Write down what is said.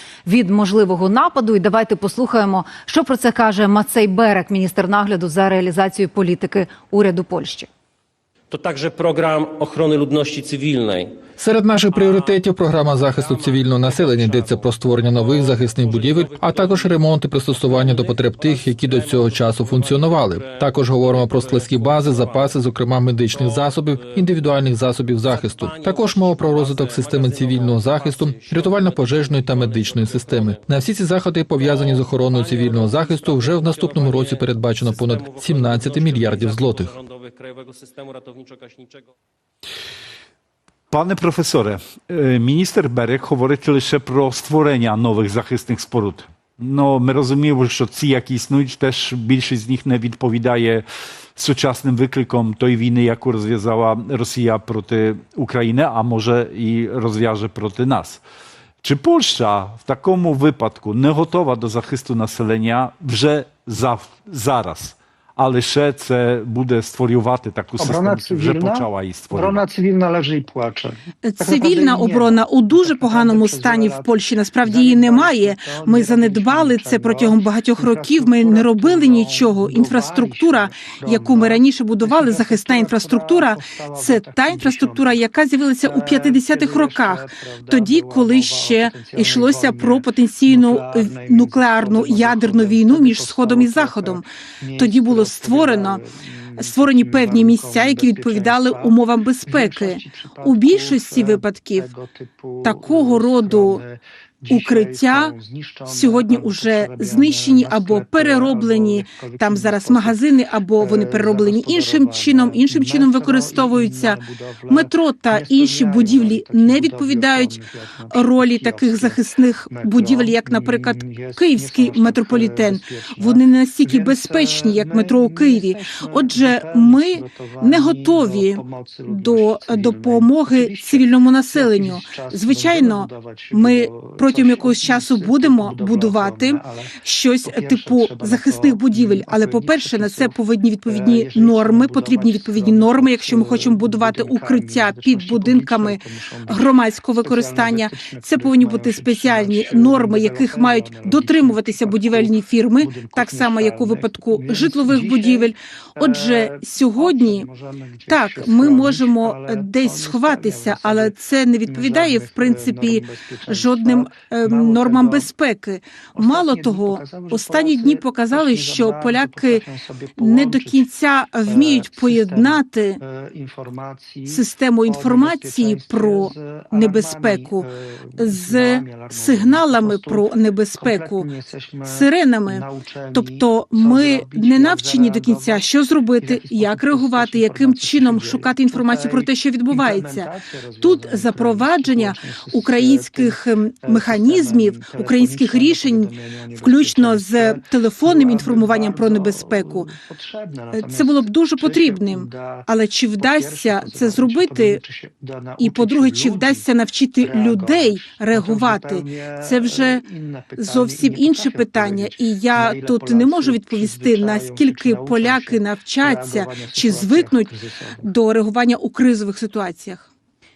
від можливого нападу. І давайте послухаємо, що про це каже Мацей Берек, міністр нагляду за реалізацією політики уряду Польщі. To także program ochrony ludności cywilnej. Серед наших пріоритетів програма захисту цивільного населення йдеться про створення нових захисних будівель, а також ремонт і пристосування до потреб тих, які до цього часу функціонували. Також говоримо про складські бази, запаси, зокрема медичних засобів, індивідуальних засобів захисту. Також мова про розвиток системи цивільного захисту, рятувально-пожежної та медичної системи. На всі ці заходи пов'язані з охороною цивільного захисту. Вже в наступному році передбачено понад 17 мільярдів злотих. Пане професоре, е, міністр Берег говорить лише про створення нових захисних споруд. Ну, ми розуміємо, що ці, які існують, теж більшість з них не відповідає сучасним викликам тої війни, яку розв'язала Росія проти України, а може і розв'яже проти нас. Чи Польща в такому випадку не готова до захисту населення а лише це буде створювати таку Оборона систему, чи вже цивільна, почала її створювати? Оборона цивільна leży і плаче. Цивільна оборона у дуже поганому стані в Польщі. Насправді її немає. Ми занедбали це протягом багатьох років. Ми не робили нічого. Інфраструктура, яку ми раніше будували, захисна інфраструктура, це та інфраструктура, яка з'явилася у 50-х роках, тоді, коли ще йшлося про потенційну е, нуклеарну ядерну війну між сходом і заходом. Тоді було створено створені певні місця, які відповідали умовам безпеки. У більшості випадків такого роду укриття сьогодні уже знищені або перероблені. Там зараз магазини, або вони перероблені іншим чином, іншим чином використовуються. Метро та інші будівлі не відповідають ролі таких захисних будівель, як, наприклад, київський метрополітен. Вони не настільки безпечні, як метро у Києві. Отже, ми не готові до допомоги цивільному населенню. Звичайно, ми протягом якогось часу будемо будувати щось типу захисних будівель. Але по-перше, на це повинні відповідні норми. Потрібні відповідні норми, якщо ми хочемо будувати укриття під будинками громадського використання. Це повинні бути спеціальні норми, яких мають дотримуватися будівельні фірми, так само як у випадку житлових будівель. Отже, сьогодні так ми можемо десь сховатися, але це не відповідає в принципі жодним е, нормам безпеки. Мало того, останні дні показали, що поляки не до кінця вміють поєднати систему інформації про небезпеку з сигналами про небезпеку, сиренами. Тобто, ми не навчені до кінця, що зробити, як реагувати, яким чином шукати інформацію про те, що відбувається. Тут запровадження українських ем, механізмів, українських рішень, включно з телефонним інформуванням про небезпеку. Це було б дуже потрібним. Але чи вдасться це зробити? І по-друге, чи вдасться навчити людей реагувати? Це вже зовсім інше питання, і я тут не можу відповісти наскільки поляки навчаться чи звикнуть до реагування у кризових ситуаціях.